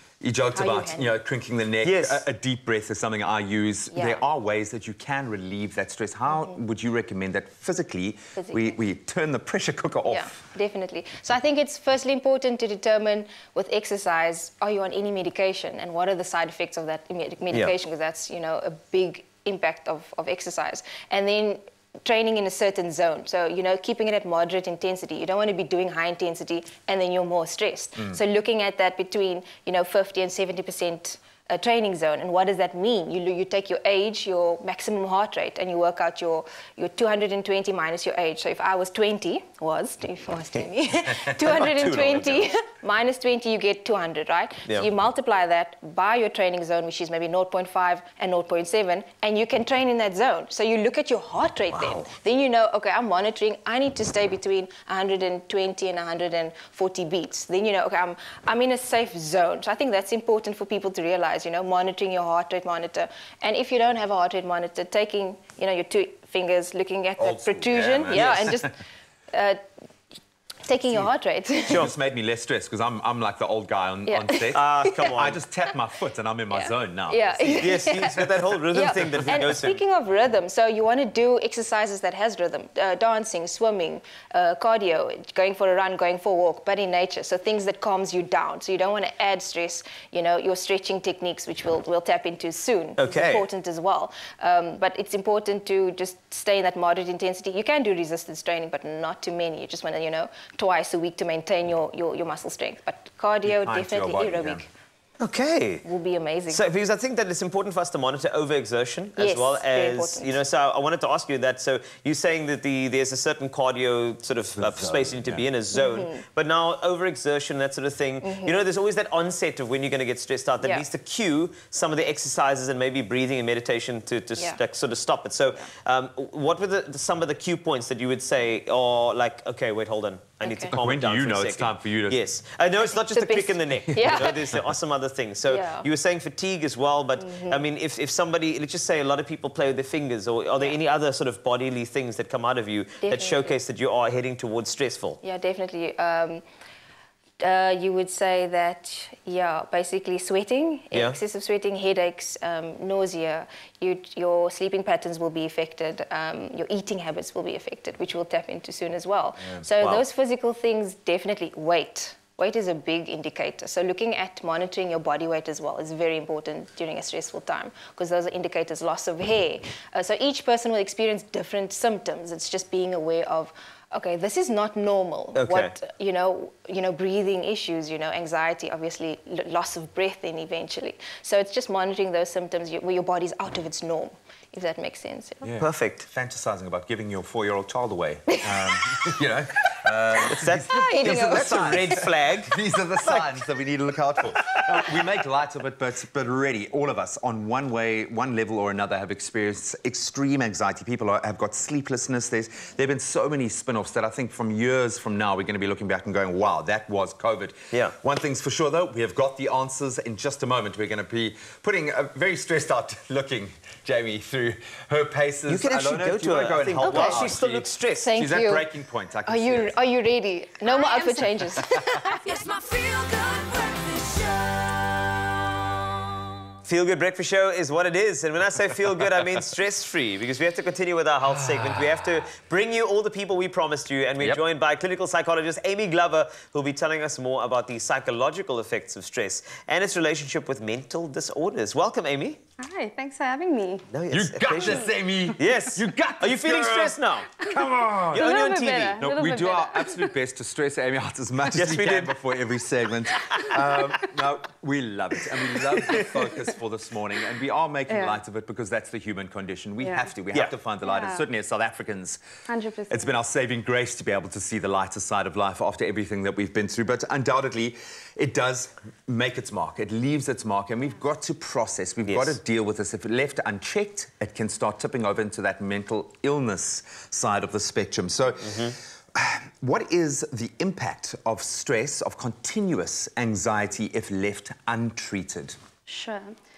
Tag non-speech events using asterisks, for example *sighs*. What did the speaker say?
You joked How you about, you, handle know, crinking the neck. Yes. A, a deep breath is something I use. Yeah. There are ways that you can relieve that stress. How would you recommend that physically, Physically. We, we turn the pressure cooker off? Yeah, definitely. So I think it's firstly important to determine with exercise, are you on any medication and what are the side effects of that medication? Because that's, you know, a big impact of, of exercise. And then training in a certain zone. So, you know, keeping it at moderate intensity. You don't want to be doing high intensity and then you're more stressed. Mm. So looking at that between, you know, 50 and 70% a training zone. And what does that mean? You, you take your age, your maximum heart rate, and you work out your, your 220 minus your age. So if I was 20, was, if I was 20, 220 *laughs* minus 20, you get 200, right? Yeah. So you multiply that by your training zone, which is maybe 0.5 and 0.7, and you can train in that zone. So you look at your heart rate then. Then you know, okay, I'm monitoring, I need to stay between 120 and 140 beats. Then you know, okay, I'm, I'm in a safe zone. So I think that's important for people to realize, you know, monitoring your heart rate monitor. And if you don't have a heart rate monitor, taking, you know, your two fingers, looking at that protrusion, yeah, yeah, Yes. and just uh, *laughs* taking your heart rate. It just made me less stressed because I'm, I'm like the old guy on, Yeah. on set. Ah, come *laughs* on. I just tap my foot and I'm in my Yeah. zone now. Yeah. yes, it's got that whole rhythm thing that we and go to. speaking of rhythm, so you want to do exercises that has rhythm, uh, dancing, swimming, uh, cardio, going for a run, going for a walk, but in nature. So things that calms you down. So you don't want to add stress. You know your stretching techniques, which we'll we'll tap into soon. is Okay. important as well. Um, but it's important to just stay in that moderate intensity. You can do resistance training, but not too many. You just want to you know twice a week to maintain your your, your muscle strength. But cardio, Be kind to your definitely body, aerobic. yeah. Okay. Will be amazing. So, because I think that it's important for us to monitor overexertion as Yes, well as important. you know. So, I wanted to ask you that. So, you're saying that the there's a certain cardio sort of uh, space you need to be in a zone, Mm-hmm. but now overexertion, that sort of thing. You know, there's always that onset of when you're going to get stressed out that Yeah. needs to cue some of the exercises and maybe breathing and meditation to, to Yeah. like, sort of stop it. So, um, what were the, the, some of the cue points that you would say, or like, okay, wait, hold on, I need to Okay. calm When it do down you for a know it's time for you to- Yes. I know it's not just The a crick best- in the neck. *laughs* Yeah. You know, there's, there are some other things. So Yeah. You were saying fatigue as well, but I mean, if, if somebody, let's just say a lot of people play with their fingers, or are there any other sort of bodily things that come out of you that showcase that you are heading towards stressful? Yeah, definitely. Um, uh, you would say that, yeah, basically sweating, Yeah. excessive sweating, headaches, um, nausea, you, your sleeping patterns will be affected, um, your eating habits will be affected, which we'll tap into soon as well. So Wow. those physical things definitely, weight. Weight is a big indicator. So looking at monitoring your body weight as well is very important during a stressful time because those are indicators, loss of hair. Uh, so each person will experience different symptoms. It's just being aware of, okay, this is not normal. Okay. What you know, you know, breathing issues, you know, anxiety, obviously, l- loss of breath, then eventually. So it's just monitoring those symptoms where your body's out of its norm, if that makes sense. Yeah. Perfect. Fantasizing about giving your four-year-old child away. Um, *laughs* you know, uh, That's, you that's, a red flag. *laughs* These are the signs that we need to look out for. Uh, we make light of it, but but really, all of us, on one way, one level or another, have experienced extreme anxiety. People are, have got sleeplessness. There's there've been so many spin-offs that I think from years from now we're going to be looking back and going, wow, that was COVID. Yeah. One thing's for sure though, we have got the answers. In just a moment, we're going to be putting a very stressed out *laughs* looking Jamie through her paces. You can actually Ilona, go do to you her. wanna go and think. help Well, her she still looks stressed. Thank She's you. at breaking point. I can Are see you it. Are you ready? No more I am outfit so- changes. *laughs* It's my feel good breakfast show. Feel Good Breakfast Show is what it is. And when I say feel good, I mean *laughs* stress free because we have to continue with our health segment. We have to bring you all the people we promised you. And we're Yep. joined by clinical psychologist Amy Glover, who'll be telling us more about the psychological effects of stress and its relationship with mental disorders. Welcome, Amy. Hi, thanks for having me. No, You it's a got pleasure. this, Amy. Yes. You got Are you feeling girl. stressed now? *laughs* Come on. You're A only little on bit TV. better. No, we bit do our absolute best to stress Amy out as much Yes, as we we, can before every segment. *laughs* Um, no, we love it. And we love the focus for this morning. And we are making Yeah. light of it because that's the human condition. We Yeah. have to. We Yeah. have to find the light. And certainly as South Africans, 100%. it's been our saving grace to be able to see the lighter side of life after everything that we've been through. But undoubtedly, it does make its mark. It leaves its mark. And we've got to process. We've got to deal with this. If left unchecked, it can start tipping over into that mental illness side of the spectrum. So, *sighs* what is the impact of stress, of continuous anxiety, if left untreated? Sure.